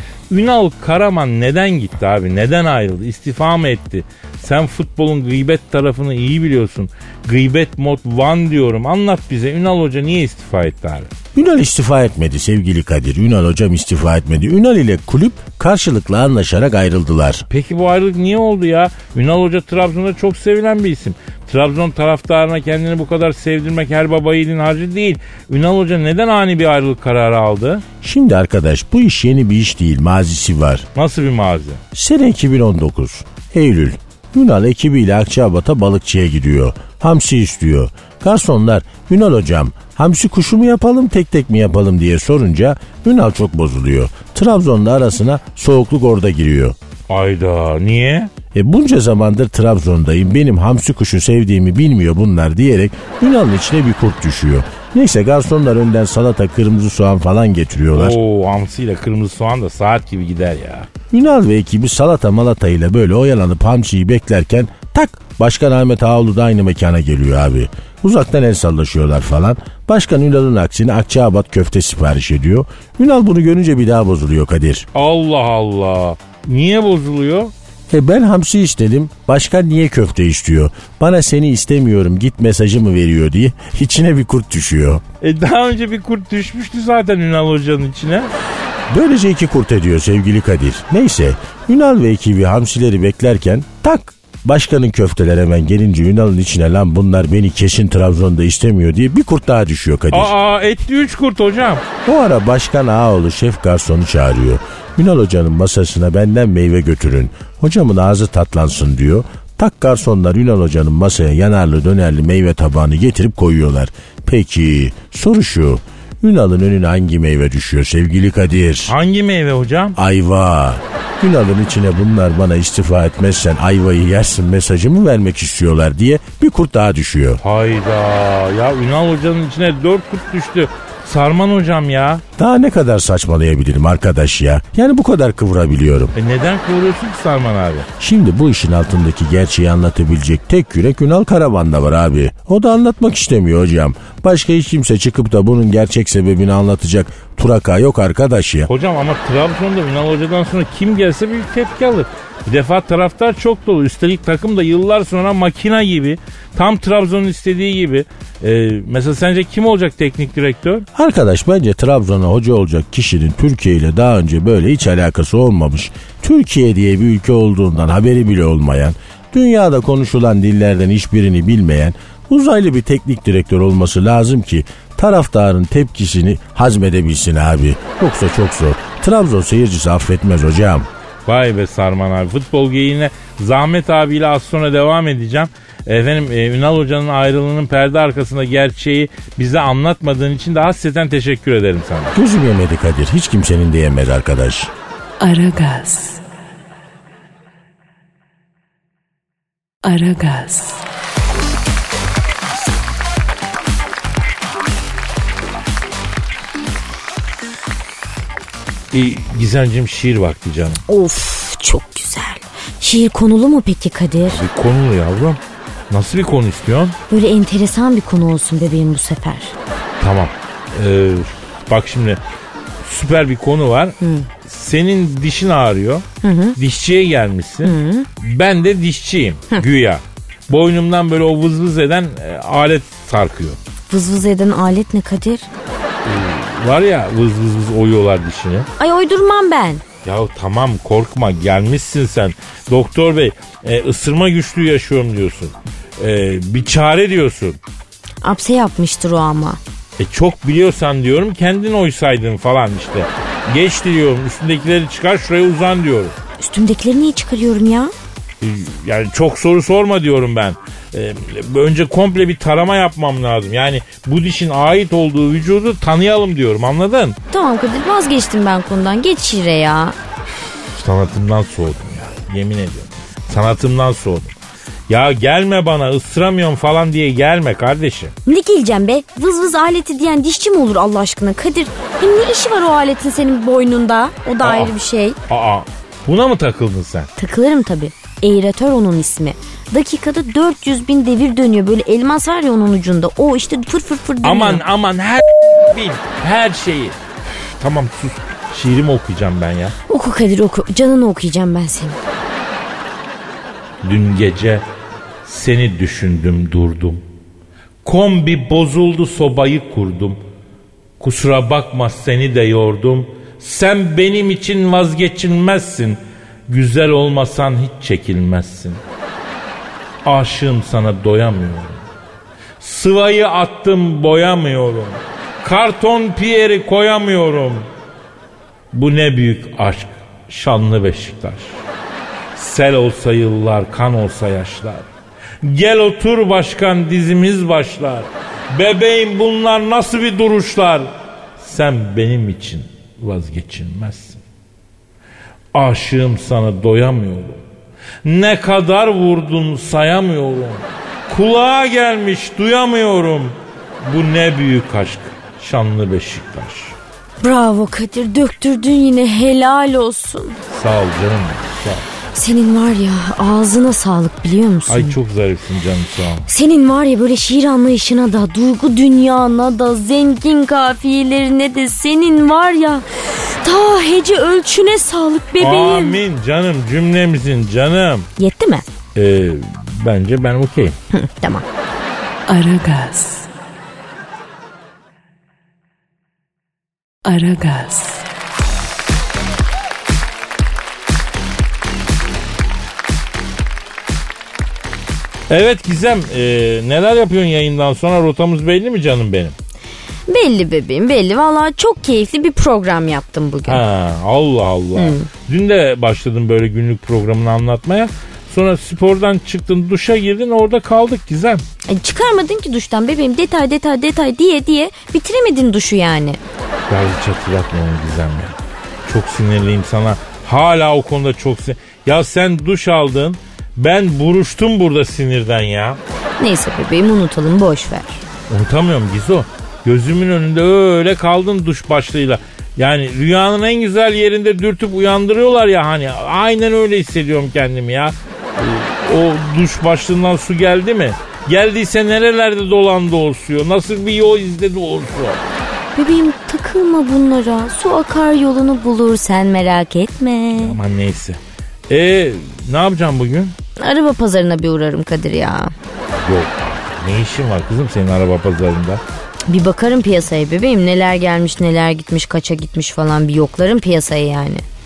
Ünal Karaman neden gitti abi? Neden ayrıldı? İstifa mı etti? Sen futbolun gıybet tarafını iyi biliyorsun. Gıybet mod one diyorum. Anlat bize Ünal Hoca niye istifa etti abi? Ünal istifa etmedi sevgili Kadir. Ünal hocam istifa etmedi. Ünal ile kulüp karşılıklı anlaşarak ayrıldılar. Peki bu ayrılık niye oldu ya? Ünal Hoca Trabzon'da çok sevilen bir isim. Trabzon taraftarına kendini bu kadar sevdirmek her baba yiğidin harcı değil. Ünal Hoca neden ani bir ayrılık kararı aldı? Şimdi arkadaş bu iş yeni bir iş değil. Mazisi var. Nasıl bir mazi? Sene 2019. Eylül. Yunan ekibiyle Akçabat'a balıkçıya gidiyor. Hamsi istiyor. Garsonlar Yunan hocam hamsi kuşu mu yapalım tek tek mi yapalım diye sorunca Yunan çok bozuluyor. Trabzon'da arasına soğukluk orada giriyor. Ayda niye? E bunca zamandır Trabzon'dayım benim hamsi kuşu sevdiğimi bilmiyor bunlar diyerek Yunan'ın içine bir kurt düşüyor. Neyse garsonlar önden salata kırmızı soğan falan getiriyorlar. Oo hamsiyle kırmızı soğan da saat gibi gider ya. Ünal ve ekibi salata malata ile böyle oyalanıp hamsiyi beklerken tak Başkan Ahmet Ağoğlu da aynı mekana geliyor abi. Uzaktan el sallaşıyorlar falan. Başkan Ünal'ın aksine Akçaabat köfte sipariş ediyor. Ünal bunu görünce bir daha bozuluyor Kadir. Allah Allah. Niye bozuluyor? E ben hamsi istedim. Başkan niye köfte istiyor? Bana seni istemiyorum git mesajı mı veriyor diye içine bir kurt düşüyor. E daha önce bir kurt düşmüştü zaten Ünal Hoca'nın içine. Böylece iki kurt ediyor sevgili Kadir. Neyse Ünal ve ekibi hamsileri beklerken tak başkanın köfteler hemen gelince Ünal'ın içine lan bunlar beni kesin Trabzon'da istemiyor diye bir kurt daha düşüyor Kadir. Aa etti üç kurt hocam. O ara başkan ağaoğlu şef garsonu çağırıyor. Ünal hocanın masasına benden meyve götürün. Hocamın ağzı tatlansın diyor. Tak garsonlar Ünal hocanın masaya yanarlı dönerli meyve tabağını getirip koyuyorlar. Peki soru şu. Ünal'ın önüne hangi meyve düşüyor sevgili Kadir? Hangi meyve hocam? Ayva. Ünal'ın içine bunlar bana istifa etmezsen ayvayı yersin mesajı mı vermek istiyorlar diye bir kurt daha düşüyor. Hayda ya Ünal Hoca'nın içine dört kurt düştü. Sarman hocam ya. Daha ne kadar saçmalayabilirim arkadaş ya. Yani bu kadar kıvırabiliyorum. E neden kıvırıyorsun ki Sarman abi? Şimdi bu işin altındaki gerçeği anlatabilecek tek yürek Ünal Karaman'da var abi. O da anlatmak istemiyor hocam. Başka hiç kimse çıkıp da bunun gerçek sebebini anlatacak turaka yok arkadaş ya. Hocam ama Trabzon'da Ünal Hoca'dan sonra kim gelse bir tepki alır. Bir defa taraftar çok dolu. Üstelik takım da yıllar sonra makina gibi. Tam Trabzon'un istediği gibi. E, mesela sence kim olacak teknik direktör? Arkadaş bence Trabzon'a hoca olacak kişinin Türkiye ile daha önce böyle hiç alakası olmamış. Türkiye diye bir ülke olduğundan haberi bile olmayan, dünyada konuşulan dillerden hiçbirini bilmeyen uzaylı bir teknik direktör olması lazım ki taraftarın tepkisini hazmedebilsin abi. Yoksa çok zor. Trabzon seyircisi affetmez hocam. Vay be Sarman abi. Futbol geyiğine Zahmet abiyle az sonra devam edeceğim. Efendim e, Ünal Hoca'nın ayrılığının perde arkasında gerçeği bize anlatmadığın için de hasreten teşekkür ederim sana. Gözüm yemedi Kadir. Hiç kimsenin de yemez arkadaş. Aragaz. Aragaz. E, Gizemciğim şiir vakti canım. Of çok güzel. Şiir konulu mu peki Kadir? Bir konu yavrum. Nasıl bir konu istiyorsun? Böyle enteresan bir konu olsun bebeğim bu sefer. Tamam. Ee, bak şimdi süper bir konu var. Senin dişin ağrıyor. Dişçiye gelmişsin. Ben de dişçiyim güya. Boynumdan böyle o vız vız eden e, alet sarkıyor. Vız vız eden alet ne Kadir? Var ya vız vız vız oyuyorlar dişini. Ay uydurmam ben. Ya tamam korkma gelmişsin sen. Doktor bey e, ısırma güçlüğü yaşıyorum diyorsun. E, bir çare diyorsun. Apse yapmıştır o ama. E çok biliyorsan diyorum kendin oysaydın falan işte. Geç diyorum üstündekileri çıkar şuraya uzan diyorum. Üstümdekileri niye çıkarıyorum ya? E, Yani çok soru sorma diyorum ben. E, önce komple bir tarama yapmam lazım. Yani bu dişin ait olduğu vücudu tanıyalım diyorum anladın? Tamam Kadir vazgeçtim ben konudan. Geç şiire ya. Sanatımdan soğudum ya yemin ediyorum. Sanatımdan soğudum. Ya gelme bana ısıramıyorum falan diye gelme kardeşim. Ne geleceğim be? Vız vız aleti diyen dişçi mi olur Allah aşkına Kadir? Hem ne işi var o aletin senin boynunda? O da Aa. ayrı bir şey. Aa buna mı takıldın sen? Takılırım tabii. Eğratör onun ismi. Dakikada 400 bin devir dönüyor. Böyle elmas var ya onun ucunda. O işte fır fır fır dönüyor. Aman aman her bil her şeyi. Tamam sus. Şiirimi okuyacağım ben ya. Oku Kadir oku. Canını okuyacağım ben seni. Dün gece seni düşündüm durdum. Kombi bozuldu sobayı kurdum. Kusura bakma seni de yordum. Sen benim için vazgeçilmezsin. Güzel olmasan hiç çekilmezsin. Aşığım sana doyamıyorum. Sıvayı attım boyamıyorum. Karton piyeri koyamıyorum. Bu ne büyük aşk şanlı Beşiktaş. Sel olsa yıllar, kan olsa yaşlar. Gel otur başkan dizimiz başlar. Bebeğim bunlar nasıl bir duruşlar? Sen benim için vazgeçilmezsin. Aşığım sana doyamıyorum. Ne kadar vurdun sayamıyorum. Kulağa gelmiş duyamıyorum. Bu ne büyük aşk. Şanlı Beşiktaş. Bravo Kadir döktürdün yine helal olsun. Sağ ol canım. Sağ ol. Senin var ya ağzına sağlık biliyor musun? Ay çok zarifsin canım sağ ol. Senin var ya böyle şiir anlayışına da, duygu dünyana da, zengin kafiyelerine de senin var ya ta hece ölçüne sağlık bebeğim. Amin canım cümlemizin canım. Yetti mi? Ee, bence ben okeyim. Hı, tamam. Aragaz. Aragaz. Evet Gizem e, neler yapıyorsun yayından sonra rotamız belli mi canım benim? Belli bebeğim belli. Valla çok keyifli bir program yaptım bugün. Ha, Allah Allah. Dün de başladım böyle günlük programını anlatmaya. Sonra spordan çıktın duşa girdin orada kaldık Gizem. E, çıkarmadın ki duştan bebeğim detay detay detay diye diye bitiremedin duşu yani. Ya hiç hatırlatma onu Gizem ya. Çok sinirliyim sana. Hala o konuda çok sin... Ya sen duş aldın. Ben buruştum burada sinirden ya. Neyse bebeğim unutalım boş ver. Unutamıyorum Gizo. Gözümün önünde öyle kaldın duş başlığıyla. Yani rüyanın en güzel yerinde dürtüp uyandırıyorlar ya hani. Aynen öyle hissediyorum kendimi ya. Ee, O duş başlığından su geldi mi? Geldiyse nerelerde dolandı o suyu? Nasıl bir yol izledi o su? Bebeğim takılma bunlara. Su akar yolunu bulur sen merak etme. Aman neyse. E ne yapacağım bugün? Araba pazarına bir uğrarım Kadir ya. Yok. Ne işin var kızım senin araba pazarında? Bir bakarım piyasaya bebeğim neler gelmiş neler gitmiş kaça gitmiş falan bir yoklarım piyasayı yani.